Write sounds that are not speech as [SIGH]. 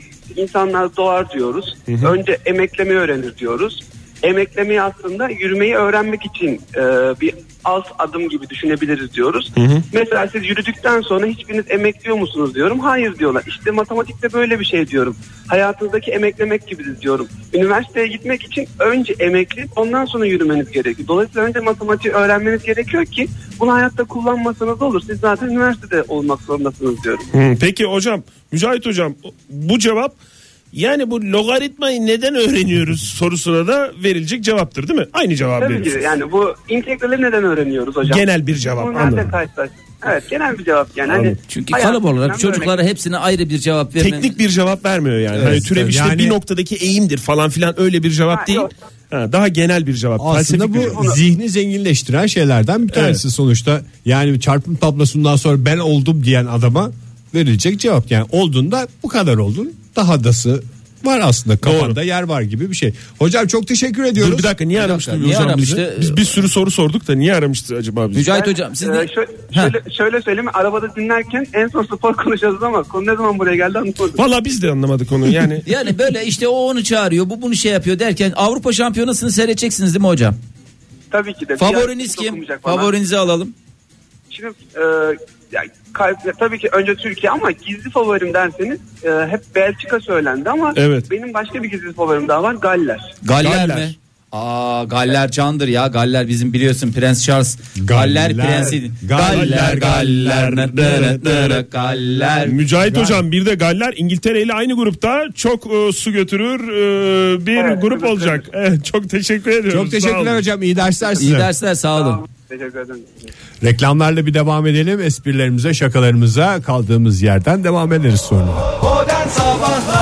insanlar doğar diyoruz. Önce emeklemeyi öğrenir diyoruz. Emeklemeyi aslında yürümeyi öğrenmek için e, bir alt adım gibi düşünebiliriz diyoruz. Mesela siz yürüdükten sonra hiçbiriniz emekliyor musunuz diyorum. Hayır diyorlar. İşte matematikte böyle bir şey diyorum. Hayatınızdaki emeklemek gibidir diyorum. Üniversiteye gitmek için önce emekli ondan sonra yürümeniz gerekiyor. Dolayısıyla önce matematiği öğrenmeniz gerekiyor ki bunu hayatta kullanmasanız olur. Siz zaten üniversitede olmak zorundasınız diyorum. Hı, Peki hocam, Mücahit hocam bu cevap yani bu logaritmayı neden [LAUGHS] öğreniyoruz sorusuna da verilecek cevaptır değil mi? Aynı cevap Tabii veriyoruz. ki yani bu integrali neden öğreniyoruz hocam? Genel bir cevap, Bunu anladım. nerede karşılaş- Evet genel bir cevap yani. Hani Çünkü hayatın kalıp olarak önemli örnek- çocuklara hepsine ayrı bir cevap vermemiz. Teknik bir cevap vermiyor yani. Evet, hani türev işte yani- bir noktadaki eğimdir falan filan öyle bir cevap Ha, değil. yok. Ha, daha genel bir cevap. Aslında felsefik bir cevap. bu zihni zenginleştiren şeylerden bir tanesi sonuçta. Yani çarpım tablosundan sonra ben oldum diyen adama verilecek cevap. Yani olduğunda bu kadar oldun. Daha dası var aslında kafanda yer var gibi bir şey. Hocam çok teşekkür ediyoruz. Dur bir dakika niye aramıştı niye hocam bizi? aramıştı? Biz bir sürü soru sorduk da niye aramıştı acaba bizi? Mücahit hocam siz Ee, ne? şö- şöyle, şöyle söyleyeyim arabada dinlerken en son spor [LAUGHS] konuşacağız ama konu ne zaman buraya geldi anlamadım. Valla biz de anlamadık onu yani. Yani böyle işte o onu çağırıyor bu bunu şey yapıyor derken Avrupa Şampiyonası'nı seyredeceksiniz değil mi hocam? Tabii ki de. Favoriniz Bir kim? dokunmayacak bana. Favorinizi alalım. Şimdi e, ya, kalp- ya, tabii ki önce Türkiye ama gizli favorim derseniz e, hep Belçika söylendi ama Evet. benim başka bir gizli favorim daha var Galler. Galler, Galler. mi? Aa Galler candır ya. Galler bizim biliyorsun Prens Charles. Galler, Galler. prensi. Galler, Galler galler nı- nı- nı- nı- galler. Mücahit hocam bir de Galler İngiltere ile aynı grupta çok e, su götürür e, bir Evet, grup evet, olacak. Evet, çok teşekkür ediyoruz. Çok Sağ olun. teşekkürler hocam. İyi dersler size. İyi dersler sağ olun. Teşekkür ederim. Reklamlarla bir devam edelim. Esprilerimize, şakalarımıza kaldığımız yerden devam ederiz sonra.